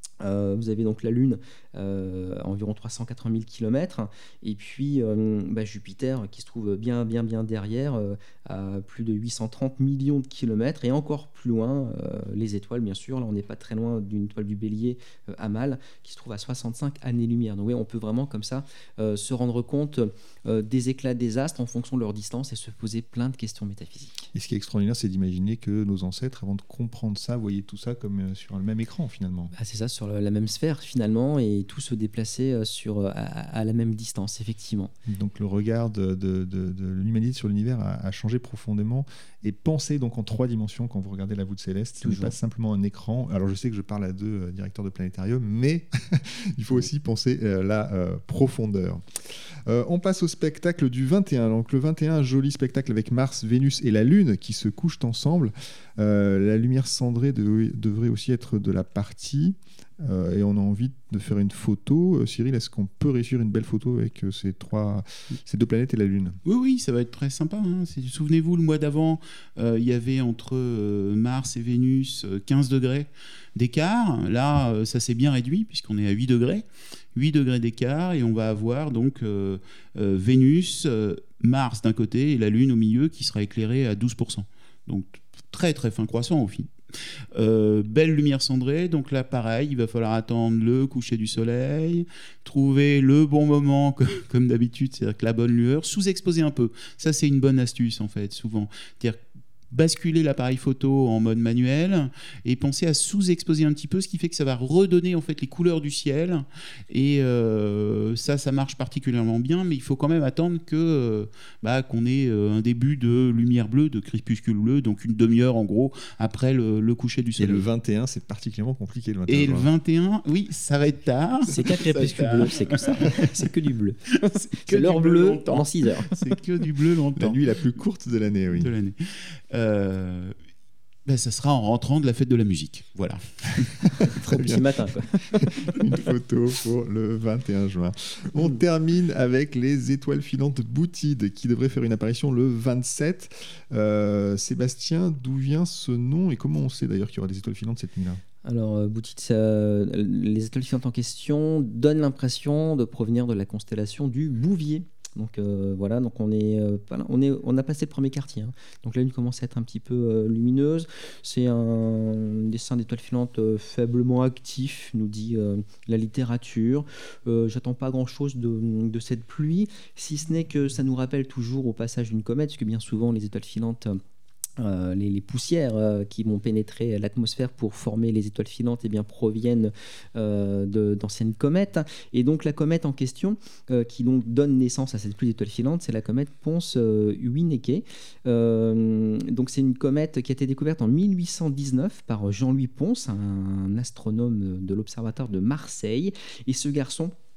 euh, vous avez donc la Lune euh, à environ 380 000 km et puis euh, bah, Jupiter qui se trouve bien bien derrière à plus de 830 millions de kilomètres. Et encore plus loin les étoiles bien sûr là on n'est pas très loin d'une étoile du Bélier à Mal qui se trouve à 65 années-lumière donc oui on peut vraiment comme ça se rendre compte des éclats des astres en fonction de leur distance et se poser plein de questions métaphysiques. Et ce qui est extraordinaire c'est d'imaginer que nos ancêtres avant de comprendre ça voyaient tout ça comme sur le même écran finalement. Ah, c'est ça sur la même sphère finalement et tout se euh, sur, euh, à, la même distance, effectivement. Donc le regard de, de, l'humanité sur l'univers a, changé profondément et penser donc en trois dimensions quand vous regardez la voûte céleste, ce n'est pas simplement un écran. Alors je sais que je parle à deux euh, directeurs de planétarium, mais il faut aussi penser la profondeur. on passe au spectacle du 21. Donc le 21, joli spectacle avec Mars, Vénus et la Lune qui se couchent ensemble. la lumière cendrée devrait aussi être de la partie. Euh, et on a envie de faire une photo. Euh, Cyril, est-ce qu'on peut réussir une belle photo avec euh, ces, deux planètes et la Lune? Oui, oui, ça va être très sympa. hein. Souvenez-vous, le mois d'avant, il y avait entre Mars et Vénus euh, 15 degrés d'écart. Là, ça s'est bien réduit puisqu'on est à 8 degrés. 8 degrés d'écart et on va avoir donc Vénus, Mars d'un côté et la Lune au milieu qui sera éclairée à 12%. Donc très très fin croissant au fin. Euh, belle lumière cendrée, donc là pareil, il va falloir attendre le coucher du soleil, trouver le bon moment comme, d'habitude, c'est-à-dire que la bonne lueur, sous-exposer un peu. Ça c'est une bonne astuce en fait, souvent. Basculer l'appareil photo en mode manuel et penser à sous-exposer un petit peu, ce qui fait que ça va redonner en fait les couleurs du ciel. Et euh, ça, ça marche particulièrement bien, mais il faut quand même attendre que euh, bah, qu'on ait euh, un début de lumière bleue, de crépuscule bleu, donc une demi-heure en gros après le, le coucher du Et soleil. le 21, c'est particulièrement compliqué le 21. Et le juin. 21, oui, ça va être tard. C'est qu'un crépuscule bleu, c'est que ça. C'est que du bleu. C'est l'heure bleu bleue pendant 6 heures. C'est que du bleu La longtemps nuit la plus courte de l'année, oui. de l'année. Euh, ben, ça sera en rentrant de la fête de la musique. Voilà. Très bien. matin, quoi. Une photo pour le 21 juin. On termine avec les étoiles filantes Boutide qui devraient faire une apparition le 27. Euh, Sébastien, d'où vient ce nom et comment on sait d'ailleurs qu'il y aura des étoiles filantes cette nuit-là? Alors, euh, Boutide, les étoiles filantes en question donnent l'impression de provenir de la constellation du Bouvier. Donc euh, voilà, donc on est, euh, on est, on a passé le premier quartier. hein. Donc la lune commence à être un petit peu euh, lumineuse. C'est un dessin d'étoiles filantes faiblement actif, nous dit la littérature. J'attends pas grand-chose de, de cette pluie, si ce n'est que ça nous rappelle toujours au passage d'une comète, parce que bien souvent les étoiles filantes euh, les, poussières euh, qui vont pénétrer l'atmosphère pour former les étoiles filantes eh bien, proviennent euh, d'anciennes comètes. Et donc la comète en question, qui donc donne naissance à cette pluie d'étoiles filantes, c'est la comète Ponce-Huineke. Euh, donc c'est une comète qui a été découverte en 1819 par Jean-Louis Ponce, un astronome de l'Observatoire de Marseille. Et ce garçon